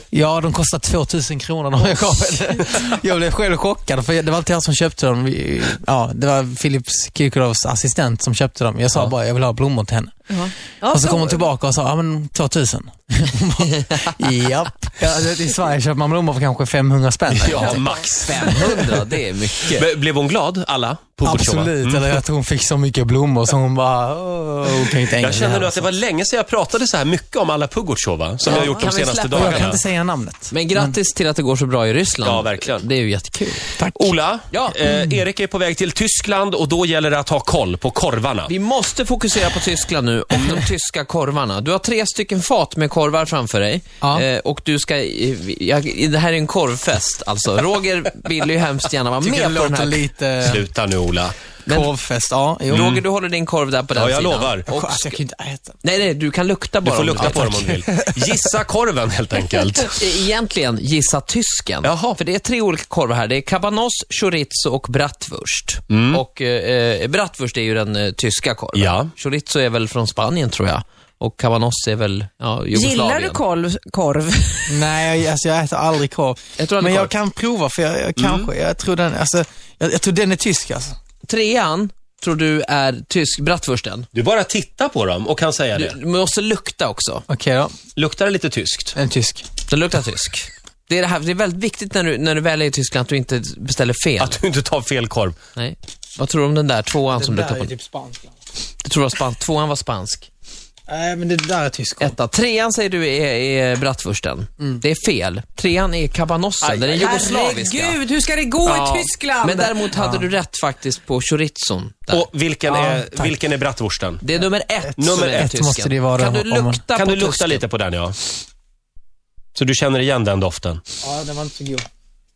Ja, de kostar 2000 kronor när jag gav henne. Jag blev själv chockad för det var inte jag som köpte dem. Vi- Ja, det var Philips Kirkorovs assistent som köpte dem. Jag sa bara jag vill ha blommor till henne. Ja, och så kom hon tillbaka och sa, ja men 2000. Hon bara, Japp. Ja, det- I Sverige köper man blommor för kanske 500 spänn. Ja, max. 500, det är mycket. Be- Blev hon glad, alla? Pugotjova? Absolut, eller att hon fick så mycket blommor så hon bara, åh, hon kan inte Jag engelska känner nu här, att det var länge sedan jag pratade så här mycket om alla Pugotjova, som jag har gjort de kan vi senaste släppa- Och jag kan dagarna. inte säga namnet. Men grattis till att det går så bra i Ryssland. Ja, verkligen. Det är ju jättekul. Tack. Ola, Ja. eh, Erik är på väg till Tyskland och då gäller det att ha koll på korvarna. Vi måste fokusera på Tyskland nu och de tyska korvarna. Du har tre stycken fat med korvar framför dig. Ja. Eh, och du ska, eh, jag, det här är en korvfest alltså. Roger vill ju hemskt gärna vara Tycker det med på den låter här. lite Sluta nu Ola. Men- korvfest. Ja, jo. Roger, du håller din korv där på den jag sidan. lovar. Jag, Och, Mm. alltså, jag kan inte äta. nej, nej, du kan lukta bara. Du får om lukta på vill. dem om du vill. Gissa korven helt enkelt. Egentligen, gissa tysken. Jaha. För det är tre olika korvar här. Det är cabanos, chorizo och bratwurst. Och eh, eh, bratwurst är ju den eh, tyska korven. Mm. Ja. Chorizo är väl från Spanien, tror jag. Och cabanos är väl, ja, Jugoslavien. Gillar du korv? korv? Nej, jag- alltså jag äter aldrig korv. Jag tror aldrig men jag korv. kan prova för jag, jag kanske, jag tror den, alltså, jag, jag tror den är tysk alltså. Trean tror du är tysk bratwursten. Du bara tittar på dem och kan säga det. Du måste lukta också. Okej då, Luktar det lite tyskt? en tysk. Den luktar tysk. Det är, det, här, det är väldigt viktigt när du, när du väl är i Tyskland att du inte beställer fel. Att du inte tar fel korv. Nej. Vad tror du om den där tvåan som luktar på? typ spansk. Du tror att span- tvåan var spansk. Nej, men det där är tysk korv. Etta. Trean säger du är, är bratwursten. Det är fel. Trean är kabanossen. Den är jugoslaviska. Herregud, hur ska det gå Ja. i Tyskland? Men däremot hade du rätt faktiskt på chorizon. Där. Och vilken, är, tack. vilken är bratwursten? det är nummer ett Nummer som är ett tysken. måste det vara Kan du om- om- lukta Kan på du lukta tusken? lite på den ja? Så du känner igen den doften? Ja, den var inte så god.